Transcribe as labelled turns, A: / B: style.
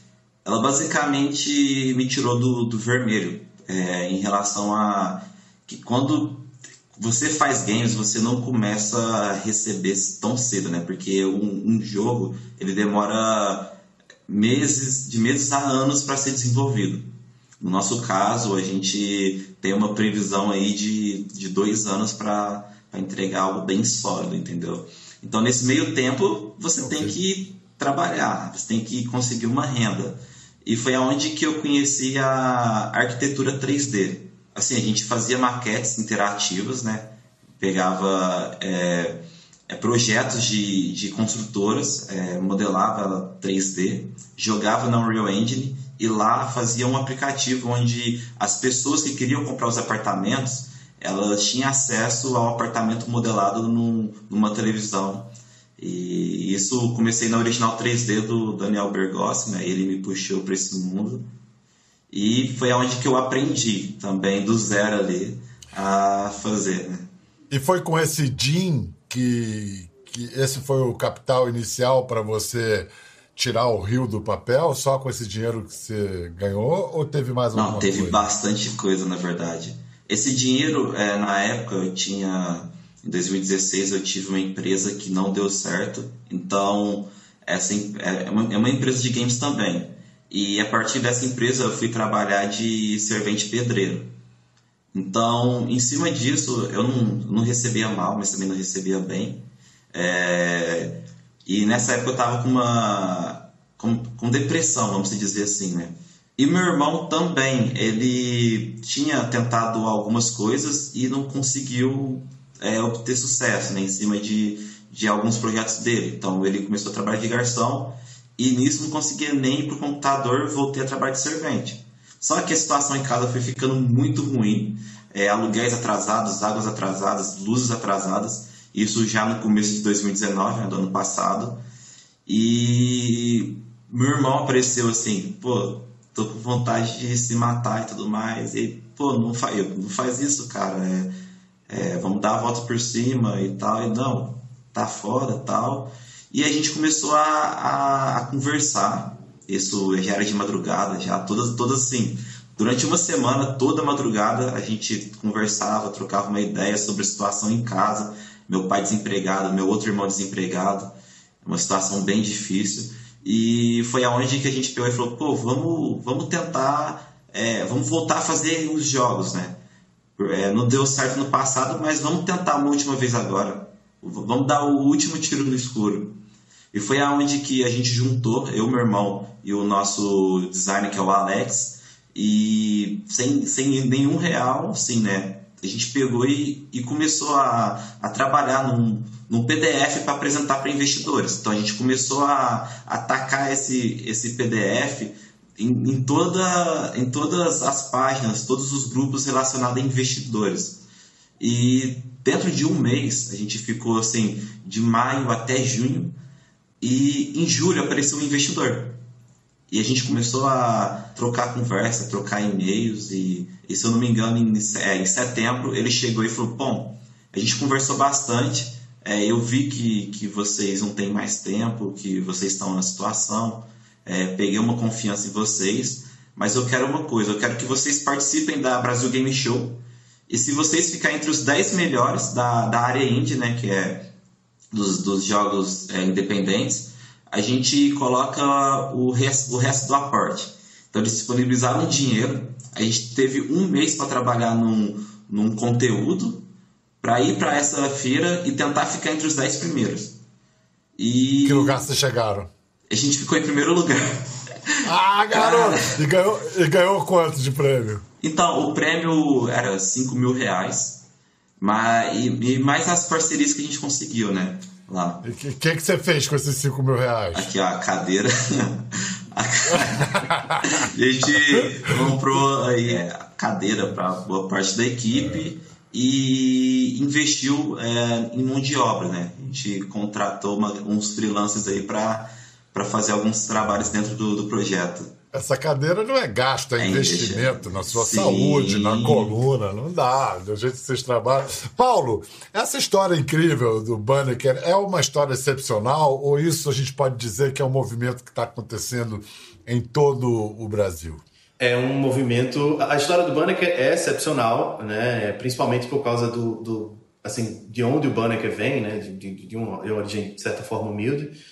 A: ela basicamente me tirou do, do vermelho é, em relação a que quando você faz games, você não começa a receber tão cedo, né? Porque um, um jogo ele demora meses, de meses a anos para ser desenvolvido. No nosso caso, a gente tem uma previsão aí de, de dois anos para entregar algo bem sólido, entendeu? Então, nesse meio tempo, você okay. tem que trabalhar, você tem que conseguir uma renda. E foi aonde que eu conheci a arquitetura 3D. Assim, a gente fazia maquetes interativas, né? Pegava é, é, projetos de, de construtoras, é, modelava 3D, jogava na Unreal Engine e lá fazia um aplicativo onde as pessoas que queriam comprar os apartamentos elas tinham acesso ao apartamento modelado num, numa televisão. E isso comecei na original 3D do Daniel Bergossi, né? ele me puxou para esse mundo. E foi onde que eu aprendi também do zero ali a fazer. Né?
B: E foi com esse Jim que, que esse foi o capital inicial para você tirar o rio do papel só com esse dinheiro que você ganhou ou teve mais alguma
A: Não, teve
B: coisa?
A: bastante coisa na verdade. Esse dinheiro, é, na época, eu tinha. Em 2016, eu tive uma empresa que não deu certo. Então, essa é uma, é uma empresa de games também. E a partir dessa empresa, eu fui trabalhar de servente pedreiro. Então, em cima disso, eu não, não recebia mal, mas também não recebia bem. É, e nessa época eu estava com uma com, com, depressão, vamos dizer assim, né? E meu irmão também, ele tinha tentado algumas coisas e não conseguiu é, obter sucesso né, em cima de, de alguns projetos dele. Então ele começou a trabalhar de garçom e nisso não conseguia nem ir para o computador, voltei a trabalhar de servente. Só que a situação em casa foi ficando muito ruim, é, aluguéis atrasados, águas atrasadas, luzes atrasadas, isso já no começo de 2019, né, do ano passado. E meu irmão apareceu assim, pô, tô com vontade de se matar e tudo mais. E, pô, não faz, não faz isso, cara. É, é, vamos dar a volta por cima e tal. E não, tá fora tal. E a gente começou a, a, a conversar isso já era de madrugada, já todas, todas assim. Durante uma semana, toda madrugada, a gente conversava, trocava uma ideia sobre a situação em casa. Meu pai desempregado, meu outro irmão desempregado. Uma situação bem difícil. E foi aonde que a gente pegou e falou: pô, vamos, vamos tentar, é, vamos voltar a fazer os jogos, né? É, não deu certo no passado, mas vamos tentar uma última vez agora. Vamos dar o último tiro no escuro. E foi aonde que a gente juntou, eu, meu irmão e o nosso designer, que é o Alex, e sem, sem nenhum real, assim, né? A gente pegou e, e começou a, a trabalhar num, num PDF para apresentar para investidores. Então a gente começou a, atacar esse, esse PDF em, em, toda, em todas as páginas, todos os grupos relacionados a investidores. E dentro de um mês, a gente ficou assim, de maio até junho, e em julho apareceu um investidor. E a gente começou a trocar conversa, trocar e-mails. E, e se eu não me engano, em, é, em, setembro ele chegou e falou: Bom, a gente conversou bastante. É, eu vi que, que vocês não têm mais tempo, que vocês estão na situação. É, peguei uma confiança em vocês. Mas eu quero uma coisa: eu quero que vocês participem da Brasil Game Show E se vocês ficarem entre os 10 melhores da, da área indie, né, que é dos, dos jogos é, independentes, a gente coloca o resto, o resto do aporte. Então eles disponibilizaram dinheiro, a gente teve um mês para trabalhar num, num conteúdo para ir para essa feira e tentar ficar entre os 10 primeiros.
B: E que lugar vocês chegaram?
A: A gente ficou em primeiro lugar.
B: Ah, garoto! E ganhou, e ganhou quanto de prêmio?
A: Então, o prêmio era 5 mil reais. Mas, e, e, mais as parcerias que a gente conseguiu, né? Lá.
B: E o que, que, que você fez com esses 5 mil reais?
A: Aqui, ó, a cadeira. a gente comprou aí a cadeira para boa parte da equipe e investiu é, em mão de obra, né? A gente contratou uma, uns freelancers aí para fazer alguns trabalhos dentro do, do projeto.
B: Essa cadeira não é gasto, é, é investimento na sua Sim. saúde, na coluna, não dá, do jeito que vocês trabalham. Paulo, essa história incrível do Banneker é uma história excepcional ou isso a gente pode dizer que é um movimento que está acontecendo em todo o Brasil?
C: É um movimento. A história do Banneker é excepcional, né? Principalmente por causa do, do assim, de onde o Banneker vem, né? De, de, de uma origem de certa forma humilde,